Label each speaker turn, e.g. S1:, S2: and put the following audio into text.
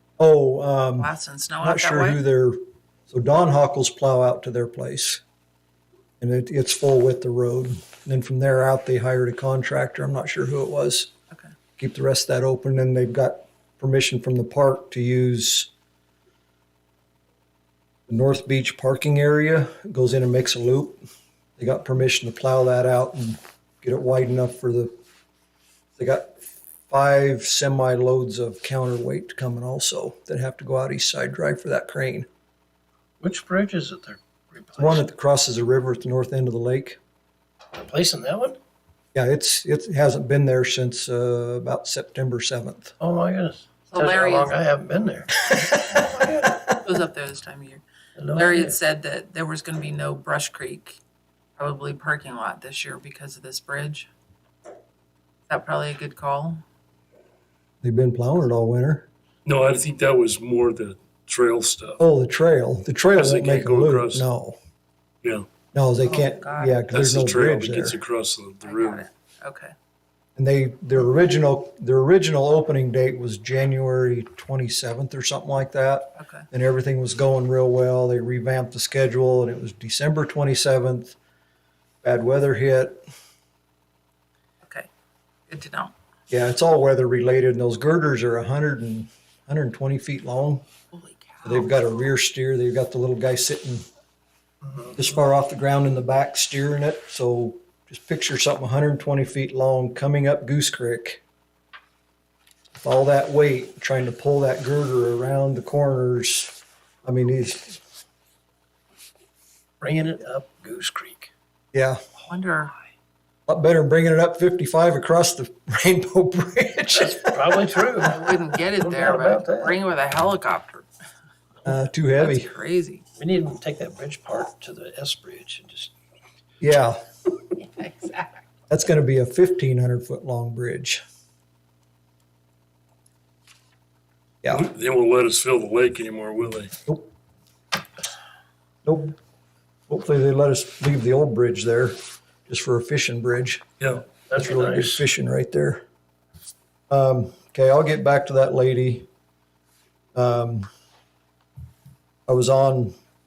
S1: Oh, um,
S2: license no out
S1: not
S2: that
S1: sure who
S2: way?
S1: they're, so Don Hockles plow out to their place. And it, it's full width the road. And then from there out, they hired a contractor. I'm not sure who it was.
S2: Okay.
S1: Keep the rest of that open and they've got permission from the park to use the North Beach parking area. It Goes in and makes a loop. They got permission to plow that out and get it wide enough for the, they got five semi loads of counterweight coming also that have to go out east side drive for that crane.
S3: Which bridge is it they're
S1: One
S3: replacing?
S1: that crosses the river at the north end of the lake.
S3: Replacing that one?
S1: Yeah, it's it hasn't been there since uh, about September seventh.
S3: Oh my goodness.
S2: So
S3: Tells you
S2: Larry
S3: how long
S2: is-
S3: I haven't been there.
S2: It was up there this time of year.
S1: Oh,
S3: No
S2: Larry
S3: idea.
S2: had said that there was gonna be no Brush Creek, probably parking lot this year because of this bridge. That probably a good call.
S1: They've been plowing it all winter.
S4: No, I think that was more the trail stuff.
S1: Oh, the trail. The trail
S4: Because they
S1: won't make
S4: can't
S1: a
S4: go
S1: loop.
S4: across.
S1: No,
S4: Yeah,
S1: no, they
S2: Oh,
S1: can't.
S2: God.
S1: Yeah, 'cause
S4: that's
S1: there's no
S4: the trail
S1: bridge
S4: that
S1: there.
S4: gets across the, the
S2: I got
S4: river.
S2: it. Okay,
S1: And they their original their original opening date was January twenty seventh or something like that.
S2: okay.
S1: and everything was going real well. They revamped the schedule, and it was December 27th. Bad weather hit.
S2: Okay, good to know.
S1: Yeah, it's all weather related, and those girders are 100 and 120 feet long.
S2: Holy cow.
S1: They've got a rear steer. They've got the little guy sitting this far off the ground in the back steering it. So just picture something 120 feet long coming up Goose Creek. With all that weight, trying to pull that girder around the corners. I mean, he's,
S3: Bringing it up Goose Creek.
S1: yeah.
S2: I Wonder,
S1: lot better than bringing it up 55 across the Rainbow Bridge.
S3: That's probably true.
S2: I wouldn't get it
S3: No
S2: there,
S3: doubt about
S2: but
S3: that.
S2: bring it with a helicopter.
S1: Uh, too
S2: That's
S1: heavy.
S2: crazy.
S3: We need to take that bridge part to the S Bridge and just,
S1: Yeah,
S2: Exactly.
S1: that's going to be a 1,500 foot long bridge. Yeah,
S4: They won't let us fill the lake anymore, will they?
S1: nope. Hopefully they let us leave the old bridge there just for a fishing bridge.
S4: Yeah.
S3: that's
S1: That's really good
S3: nice.
S1: fishing right there. Um, okay, I'll get back to that lady. Um, I was on